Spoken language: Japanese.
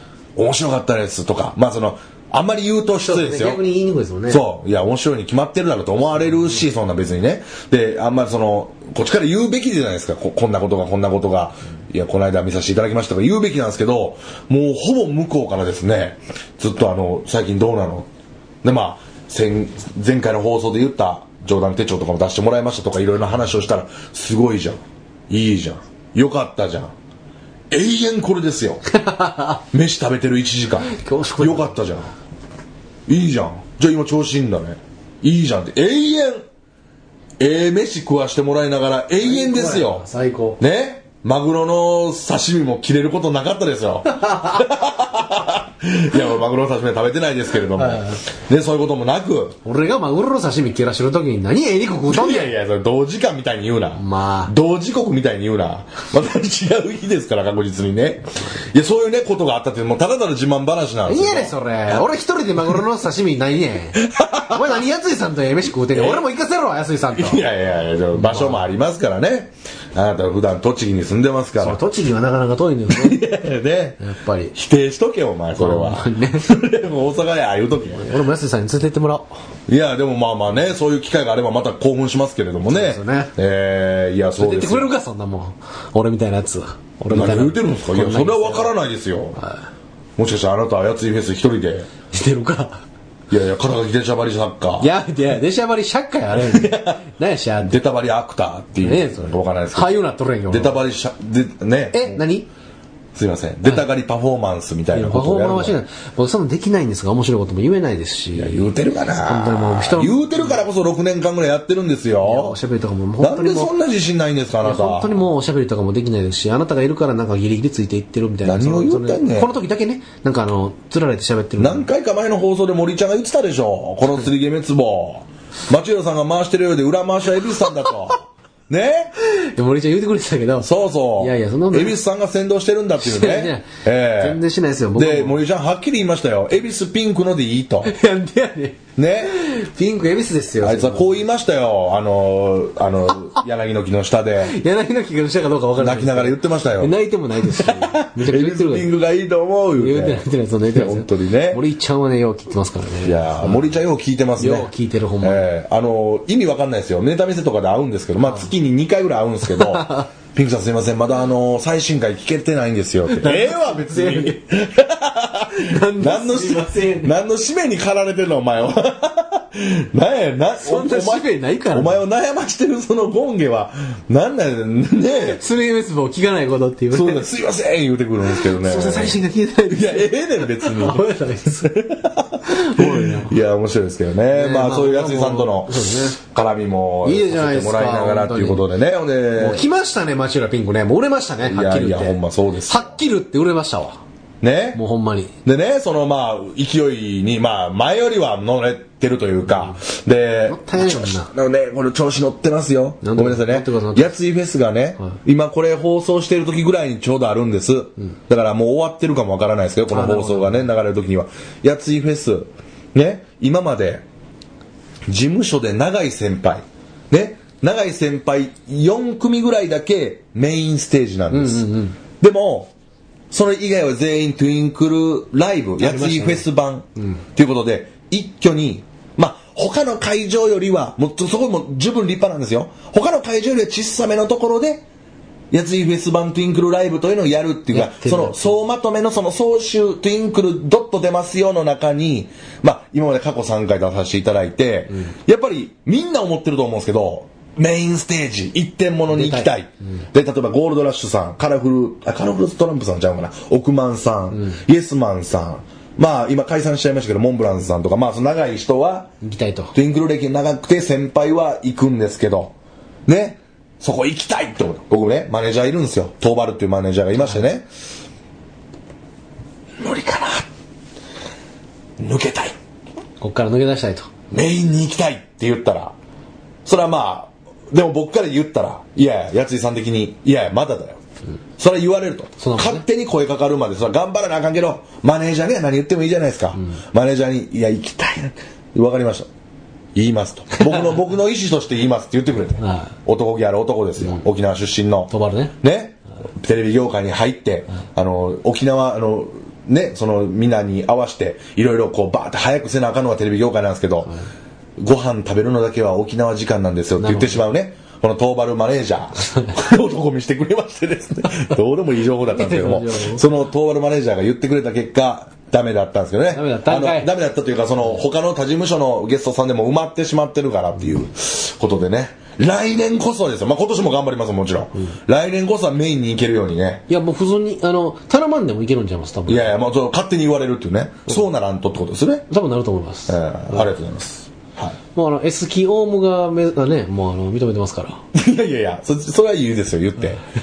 面白かったですとか、まあその、あんまり言うと失礼ですよ。逆に言いにくいですもんねそう。いや、面白いに決まってるだろうと思われるし、そんな別にね。で、あんまりその、こっちから言うべきじゃないですか。ここんなことが、こんなことが。いや、この間見させていただきましたとか言うべきなんですけど、もうほぼ向こうからですね、ずっとあの、最近どうなので、まあ、先前回の放送で言った冗談手帳とかも出してもらいましたとか、いろいろな話をしたら、すごいじゃん。いいじゃん。よかったじゃん。永遠これですよ。飯食べてる1時間。恐縮だよかったじゃん。いいじゃん。じゃあ今調子いいんだね。いいじゃんって。永遠ええ飯食わしてもらいながら永遠ですよ。最高ねマグロの刺身も切れることなかったですよ。いや、俺マグロの刺身は食べてないですけれども。ね、そういうこともなく。俺がマグロの刺身切らしてる時に何ええ肉食うとんいねやんいや、それ同時間みたいに言うな。まあ同時刻みたいに言うな。また違う日ですから、確実にね。いや、そういうね、ことがあったって、もうただただ自慢話なんでいすよ。やねんそれ俺一人でマグロの刺身な いねんお前何やついさんとええ飯食うてんねん俺も行かせろやついさんといやいやいやでも場所もありますからね。あなたは普段栃木に住んでますから。栃木はなかなか遠いんだよ ねね。やっぱり否定しとけよ、お前、 それは。ほんまにねもう大阪や、ああいう時や。俺もやついさんに連れて行ってもらおういや、でもまあまあね、そういう機会があればまた興奮しますけれどもね。そうですよねえーいや、そう言でってすくれよ。るかそんなもん俺みたいなやつは俺み何たいな言うてるんですかいや、それはわからないですよ。もしかしてあなた、あやついフェス一人で。出てるかいやいや、肩書き出しゃばりサッカー。やめてや出しゃばり100回 あれやねん何やしゃって出たばりアクターっていう。ねえそれわ からないですけど。俳優なっとるやんけ出たばりしゃ、で、ね。え何すいません。出たがりパフォーマンスみたいいやなパことフォをーやマるーのはしない僕そんなできないんですが面白いことも言えないですしいや言うてるかな本当にもう人の言うてるからこそ6年間ぐらいやってるんですよおしゃべりとかもな本当んにでもうそんな自信ないんですかあなた本当にもうおしゃべりとかもできないですし、あなたがいるからなんかギリギリついていってるみたいな。何を言うてんねんこの時だけね、なんかあの、つられて喋ってる。何回か前の放送で森ちゃんが言ってた でしょこの釣りゲメツボ町浦さんが回してるようで裏回しは恵比寿さんだとねで森ちゃん言うてくれてたけど。そうそう。いやいやそんなことない恵比寿さんが先導してるんだっていう してないねね。ええ全然しないですよ僕もで、森ちゃんはっきり言いましたよ。恵比寿ピンクのでいいと。なんでやね ね。ん。ピンク恵比寿ですよ。あいつはこう言いましたよ。あの、あの、柳の木の下で。柳の気がしたかどうかわからない泣きです。ながら言ってましたよ。泣いてもないですし。めちゃくちゃエ言ビっスてるピから。ングがいいと思うよ。言ってない、言ってない、そんな言ってないですよ。本当にね。森ちゃんはね、よう聞いてますからね。いやー森ちゃんよう聞いてますね。よう聞いてるほんまにええあのー意味わかんないですよ。ネタ見せとかで会うんですけど、まあ月に2回ぐらい会うんです けど、ピンクさんすいません、まだあのー最新回聞けてないんですよ って。ええわ、別に。何のし、何の使命に駆られてんの、お前は。 なんや、な、そんな使命ないからお前お前を悩ましてるそのゴンゲは、なんなんやねんねえ。スリーメスボを聞かないことっていうね。そうだ、すいません言うてくるんですけどね。すいません最新が聞いてないでいす。や、ええねん、別に。ごめんなさいです。おもろいないや、面白いですけどね。ままあ、あそういうやついさんとのそうです絡みも、いいじゃないですかさせてもらいながらということでね。ほんもうで、来ましたね、町浦ピンクね。もう売れましたね、はっきり言って。いやいやほんまそうですはっきり言って売れましたわ。ね。もうほんまに。でね、そのまあ、勢いに、まあ、前よりは乗れてるというか、でもったいないもんな、なので、これ調子乗ってますよ。なごんでめんなさい乗っねてください乗っ。てくやついフェスがね、今これ放送してる時ぐらいにちょうどあるんです。だからもう終わってるかもわからないですけど、このあな放るほど送がね、流れる時には。やついフェス、ね、今まで、事務所で永井先輩、ね、永井先輩4組ぐらいだけメインステージなんです。でも、それ以外は全員トゥインクルライブ、やついフェス版、ということで、一挙に、まあ、他の会場よりは、もうそこも十分立派なんですよ。他の会場よりは小さめのところで、やついフェス版トゥインクルライブというのをやるっていうか、その総まとめのその総集トゥインクルドット出ますよの中に、まあ今まで過去3回出させていただいて、やっぱりみんな思ってると思うんですけど、メインステージ、一点物に行きたい。で、例えばゴールドラッシュさん、カラフル、あ、カラフルストランプさんちゃうかな、億万さん、イエスマンさん、まあ今解散しちゃいましたけど、モンブランさんとか、まあその長い人は、行きたいと。トゥインクル歴長くて先輩は行くんですけど、ね、そこ行きたいってこと。僕ね、マネージャーいるんですよ。トーバルっていうマネージャーがいましてね。無理かな。抜けたい。こっから抜け出したいと。メインに行きたいって言ったら、それはまあ、でも僕から言ったら、いやいや、やついさん的に、いやいや、まだだよ。それは言われると、そうだもん勝ね手に声かかるまで、それは頑張らなあかんけど、マネージャーには何言ってもいいじゃないですか。マネージャーに、いや、行きたいな。わかりました。言いますと。僕の、僕の意思として言いますって言ってくれては。男気ある男ですよ。沖縄出身の。止まるね。ね、テレビ業界に入って、あの沖縄あの、ね、そのみんなに合わせていろいろこうバーって早くせなあかんのがテレビ業界なんですけど、ご飯食べるのだけは沖縄時間なんですよって言ってしまうね。このトーバルマネージャ ー男見してくれましてですねどうでもいい情報だったんですけどもそのトーバルマネージャーが言ってくれた結果ダメだったんですけどねダメだったんかいあのダメだったというかその他の他事務所のゲストさんでも埋まってしまってるからっていうことでね来年こそですよ、まあ、今年も頑張りますもちろん、来年こそはメインに行けるようにねいや、もう普通に、あの、頼まんでもいけるんちゃいます、多分。いやいや、まあ、その勝手に言われるっていうね、そうならんとってことですね、多分なると思います。えーありがとうございます、はもうあの、エスキオウムがめ、がね、もうあの、認めてますから。い、いやいやいやそそれはいいですよ言って